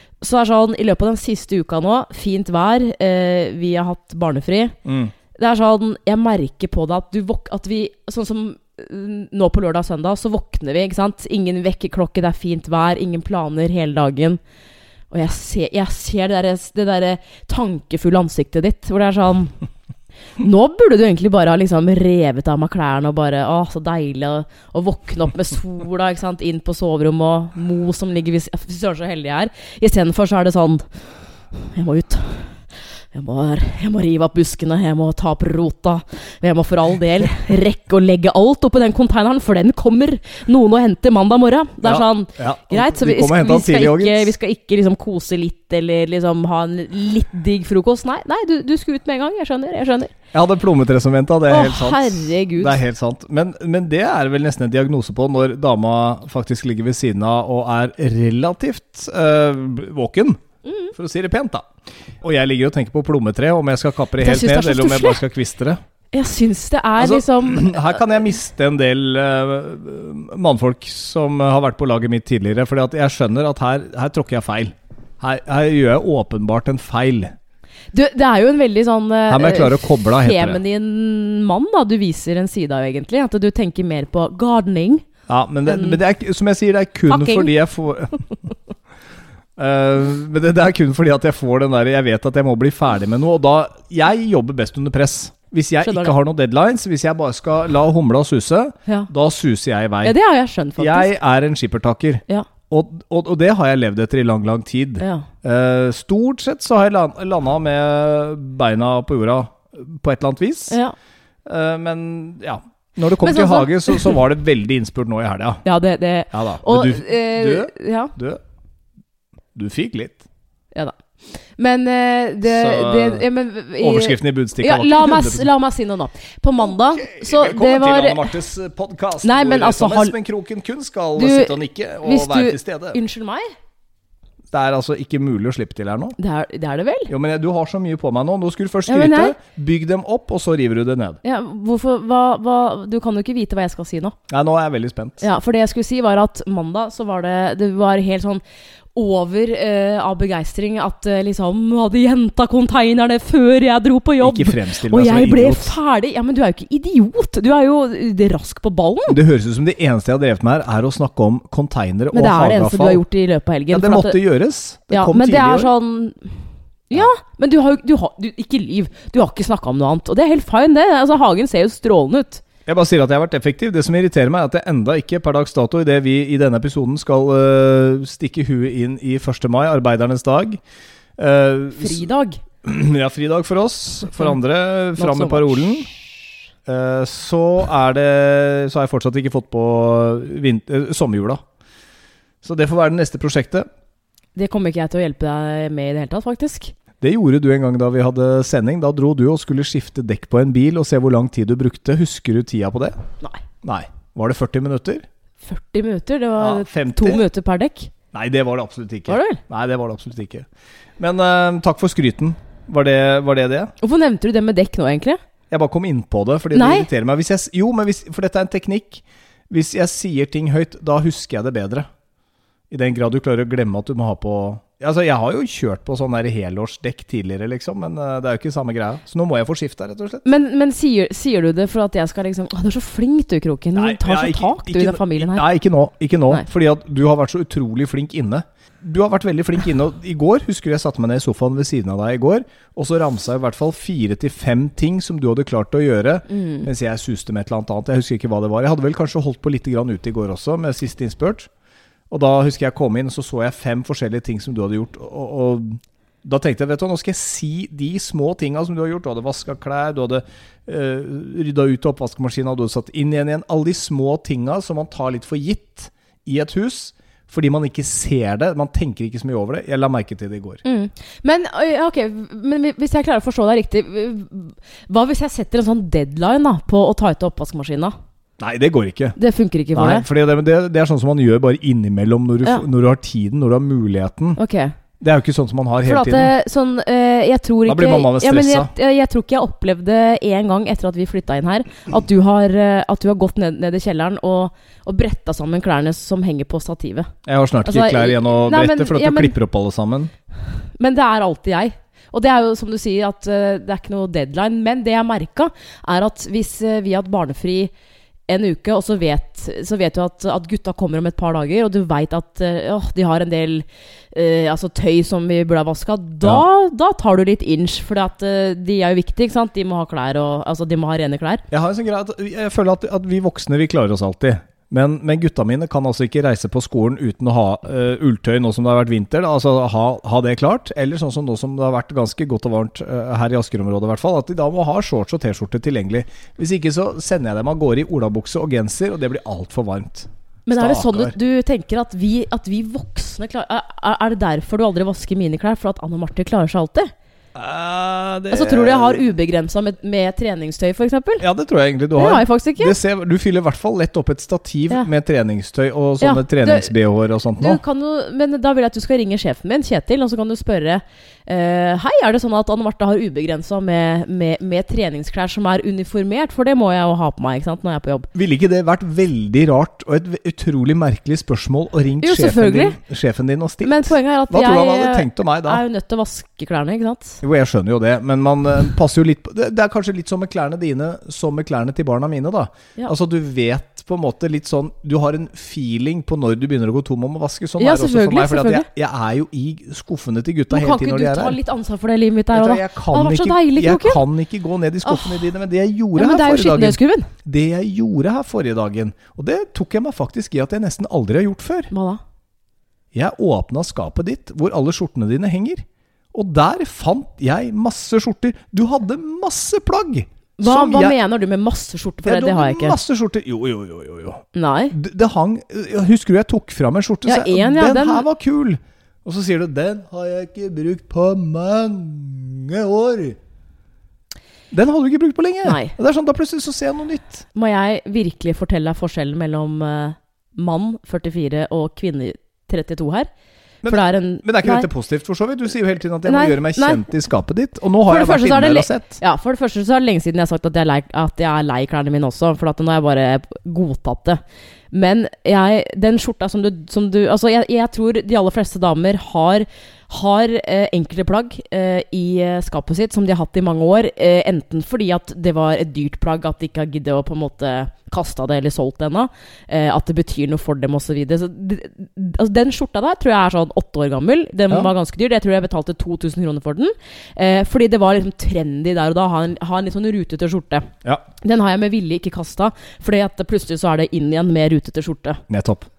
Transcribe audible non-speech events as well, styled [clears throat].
Så det er sånn, i løpet av den siste uka nå, fint vær, eh, vi har hatt barnefri Mm. Det er sånn, jeg merker på det at du våk... At vi, sånn som eh, nå på lørdag og søndag, så våkner vi, ikke sant? Ingen vekkerklokke, det er fint vær, ingen planer hele dagen. Og jeg ser, jeg ser det derre det derre tankefulle ansiktet ditt, hvor det er sånn Nå burde du egentlig bare ha liksom revet av meg klærne og bare Å, så deilig å, å våkne opp med sola, ikke sant. Inn på soverommet og Mo som ligger ved siden Fy søren, så heldig jeg er. Istedenfor så er det sånn Jeg må ut. Jeg må, jeg må rive opp buskene, jeg må ta opp rota. Jeg må for all del rekke å legge alt oppi den konteineren, for den kommer noen å hente mandag morgen. Det er Ja. sånn Ja, Greit, så vi, de kommer og henter vi, han skal tidlig, ikke, vi Ågens. skal ikke liksom kose litt eller liksom ha en litt digg frokost. Nei, nei du, du skulle ut med en gang. Jeg skjønner. jeg skjønner. Jeg hadde plommetre som venta, det er Å, helt sant. herregud. Det er helt sant. Men, men det er vel nesten en diagnose på når dama faktisk ligger ved siden av og er relativt eh, våken, Mm. for å si det pent, da. Og jeg ligger og tenker på plommetre, om jeg skal kappe det Jeg helt synes det er ned, så eller om jeg stusslig. bare skal kviste det. Jeg syns det er Altså, liksom [clears throat] Her kan jeg miste en del eh, mannfolk som har vært på laget mitt tidligere, fordi at jeg skjønner at her, her tråkker jeg feil. Her, her gjør jeg åpenbart en feil. du, Det er jo en veldig sånn eh, Her må jeg klare å koble av, heter det. feminin mann da du viser en side av, egentlig. At du tenker mer på gardening. Ja, men, det, men det er, ikke- som jeg sier, det er kun Fucking. fordi jeg får [laughs] Eh, Men det, det er kun fordi at jeg får den der Jeg vet at jeg må bli ferdig med noe, og da Jeg jobber best under press. Hvis jeg Skjønner ikke det. har noen deadlines, hvis jeg bare skal la humla suse, Ja, da suser jeg i vei. ja det har jeg skjønt, faktisk. jeg er en skippertaker, Ja, og, og, og det har jeg levd etter i lang, lang tid. ja. Eh, stort sett så har jeg lan- landa med beina på jorda på et eller annet vis, ja. Eh, men ja. Når det kom Men til sånn hage, så, så var det veldig innspurt nå i helga. ja det, det Ja da. Og men du, eh, ja, du, du fikk litt. ja da. Men eh, det, Så, det ja, men, i- Overskriften i budstikka Ja, var la [laughs] ikke meg, 100%. la meg si noe nå. På mandag så det Velkommen var til Anne Martes podkast, Nei, men altså, som hal- Espen Kroken kun skal Du, sitte og nikke og hvis være du- til stede. Unnskyld meg? Det er altså ikke mulig å slippe til her nå. Det er det, er det vel? Jo, men jeg- Du har så mye på meg nå. Nå skulle du først Ja, men skryte. Bygg dem opp, og så river du det ned. Ja, hvorfor hva, hva Du kan jo ikke vite hva jeg skal si nå. Nei, Nå er jeg veldig spent. Ja, For det jeg skulle si, var at mandag så var det Det var helt sånn over eh, av begeistring at eh, liksom Hadde jenta konteinerne før jeg dro på jobb! Ikke fremstill og meg som jeg en ble idiot. ferdig! Ja, men du er jo ikke idiot! Du er jo eh, rask på ballen! Det høres ut som det eneste jeg har drevet med her, er å snakke om konteinere og Men det er det eneste du har hageavfall. gjort i løpet av helgen. Ja, det for at måtte gjøres. Det ja, kom men det tidlig i er år. sånn Ja, men du har jo du har, du, Ikke lyv. Du har ikke snakka om noe annet. Og det er helt fine, det. Altså, Hagen ser jo strålende ut. Jeg bare sier at jeg har vært effektiv. Det som irriterer meg, er at jeg enda ikke per dags dato, idet vi i denne episoden skal øh, stikke huet inn i 1. mai, arbeidernes dag øh, Fridag. s- [clears throat] Ja, fridag for oss. For andre, Not fram so med parolen. Eh, så er det Så har jeg fortsatt ikke fått på vin- eh, sommerjula. Så det får være det neste prosjektet. Det kommer ikke jeg til å hjelpe deg med i det hele tatt, faktisk. Det gjorde du en gang da vi hadde sending. Da dro du og skulle skifte dekk på en bil og se hvor lang tid du brukte. Husker du tida på det? Nei. Nei. Var det 40 minutter? 40 minutter? Det var Ja, 50. to minutter per dekk, Nei, det var det absolutt ikke. var det vel? Nei, det var det absolutt ikke. Men eh, takk for skryten. Var det, var det det? Hvorfor nevnte du det med dekk nå, egentlig? Jeg bare kom inn på det, fordi Nei. det irriterer meg. Hvis jeg, s- jo, men hvis, for dette er en teknikk. Hvis jeg sier ting høyt, da husker jeg det bedre. I den grad du klarer å glemme at du må ha på Altså, jeg har jo kjørt på sånn der helårsdekk tidligere, liksom, men eh, det er jo ikke samme greia. Så nå må jeg få skifta, rett og slett. Men, men sier, sier du det for at jeg skal liksom Å, du er så flink du, Kroken. Nei, Du tar jeg så er ikke- tak, du, i ikke- den familien her. Nei, ikke nå. Ikke nå Nei. Fordi at du har vært så utrolig flink inne. Du har vært veldig flink inne. Og I går husker du jeg satte meg ned i sofaen ved siden av deg i går, og så ramsa jeg i hvert fall fire til fem ting som du hadde klart å gjøre, Mm. mens jeg suste med et eller annet annet. Jeg husker ikke hva det var. Jeg hadde vel kanskje holdt på litt grann ute i går også, med siste innspurt. Og da husker jeg kom inn, og så så jeg fem forskjellige ting som du hadde gjort. Og, og da tenkte jeg vet du, hva, nå skal jeg si de små tinga som du har gjort. Du hadde vaska klær, du hadde uh, rydda ut oppvaskmaskina, du hadde satt inn igjen igjen. Alle de små tinga som man tar litt for gitt i et hus. Fordi man ikke ser det. Man tenker ikke så mye over det. Jeg la merke til det i går. Mm. Men, ø, ok, men hvi- hvis jeg klarer å forstå deg riktig hv- Hva hvis jeg setter en sånn deadline da, på å ta ut oppvaskmaskina? Nei, det går ikke. Det funker ikke for Nei, deg? fordi det, men det, det er sånn som man gjør bare innimellom når du, Ja. f- når du har tiden, når du har muligheten. Ok. Det er jo ikke sånn som man har For hele at tiden. eh, sånn eh, Jeg tror Da ikke blir mamma ja, men jeg, stressa. jeg, jeg tror ikke jeg opplevde en gang etter at vi flytta inn her, at du har, eh, at du har gått ned, ned i kjelleren og, og bretta sammen klærne som henger på stativet. Jeg har snart ikke altså, klær igjen å nei, men- brette, for at ja, du men- klipper opp alle sammen. Men det er alltid jeg. Og det er jo som du sier, at eh, det er ikke noe deadline. Men det jeg merka, er at hvis eh, vi har hatt barnefri en uke, og så vet, så vet du at, at gutta kommer om et par dager, og du veit at eh, åh, de har en del eh, altså tøy som vi burde ha vaska, da, da tar du litt inch. For de er jo viktige, ikke sant. De må ha klær og Altså, de må ha rene klær. Jeg har en sånn greie at jeg føler at, at vi voksne vi klarer oss alltid. Men, men gutta mine kan altså ikke reise på skolen uten å ha eh, ulltøy nå som det har vært vinter. da. Altså ha, ha det klart. Eller sånn som nå som det har vært ganske godt og varmt eh, her i Asker-området i hvert fall. At de da må ha shorts og T-skjorte tilgjengelig. Hvis ikke så sender jeg dem av gårde i olabukse og genser, og det blir altfor varmt. Men er det sånn Stakkar. at du tenker at vi, at vi voksne klarer er, er det derfor du aldri vasker mine klær? For at Anne Marte klarer seg alltid? Altså, tror du jeg har ubegrensa med, med treningstøy, f.eks.? Ja, det tror jeg egentlig du Det har har. jeg faktisk ikke. Det ser, du fyller i hvert fall lett opp et stativ Ja. med treningstøy og Ja, sånne det- trenings-BH-er og sånt Du nå. kan jo, men da vil jeg at du skal ringe sjefen min, Kjetil, og så kan du spørre eh, Hei, er det sånn at Anne Marte har ubegrensa med, med, med treningsklær som er uniformert? For det må jeg jo ha på meg ikke sant, når jeg er på jobb. Ville ikke det vært veldig rart og et ve- utrolig merkelig spørsmål å ringe Jo, sjefen selvfølgelig. din, sjefen din og stilt? Men poenget er at Hva tror du han jeg eh, hadde tenkt om meg da? er jo nødt til å vaske klærne, ikke sant? Jo, jeg skjønner jo det, men man eh, passer jo litt på det, det er kanskje litt som med klærne dine som med klærne til barna mine, da. Ja. Altså, du vet på en måte litt sånn Du har en feeling på når du begynner å gå tom om å vaske. Sånn Ja, er det også for meg, selvfølgelig, fordi at jeg, jeg er jo i skuffene til gutta Men hele kan tiden ikke når du de er ta her. litt ansvar for det livet mitt Vet der du òg, hva, da? jeg Det kan, hadde vært så ikke, deilig, jeg Kroken. kan ikke gå ned i skuffene dine, men det jeg Ja, gjorde men det her er jo forrige dagen skittentøyskurven. Det jeg gjorde her forrige dagen, og det tok jeg meg faktisk i at jeg nesten aldri har gjort før. Hva da? Jeg åpna skapet ditt hvor alle skjortene dine henger. Og der fant jeg masse skjorter. Du hadde masse plagg! Hva, som hva jeg- mener du med masse skjorte? For Ja, det, du det har jeg ikke. Masse skjorter. Jo, jo, jo, jo. jo. Nei. Det, det hang jeg Husker du jeg tok fram en skjorte? Ja, så jeg, en, ja, den den- her var kul! Og så sier du 'Den har jeg ikke brukt på mange år'. Den hadde du ikke brukt på lenge. Nei. Det er sånn, Da plutselig så ser jeg noe nytt. Må jeg virkelig fortelle deg forskjellen mellom eh, mann 44 og kvinne 32 her? Men- For det er en Men det er ikke Nei. dette positivt, for så vidt. Du sier jo hele tiden at jeg må Nei, gjøre meg nei. kjent i skapet ditt. Og nå har For jeg det vært første så er inne det der le- og sett. Ja, for det første så er det lenge siden jeg har sagt at jeg er lei, at jeg er lei klærne mine også, for at nå har jeg bare godtatt det. Men jeg, den skjorta som du, som du Altså, jeg, jeg tror de aller fleste damer har, har eh, enkelte plagg eh, i eh, skapet sitt som de har hatt i mange år, eh, enten fordi at det var et dyrt plagg, at de ikke har giddet å på en måte kaste det eller solgt det ennå, eh, at det betyr noe for dem osv. Så videre. så det- altså, den skjorta der tror jeg er sånn åtte år gammel. Den Ja. var ganske dyr. Jeg tror jeg betalte 2000 kroner for den. Eh, fordi det var liksom trendy der og da å ha en, ha en litt sånn rutete skjorte. Ja, Den har jeg med vilje ikke kasta, fordi at plutselig så er det inn igjen med rutete skjorte. nettopp.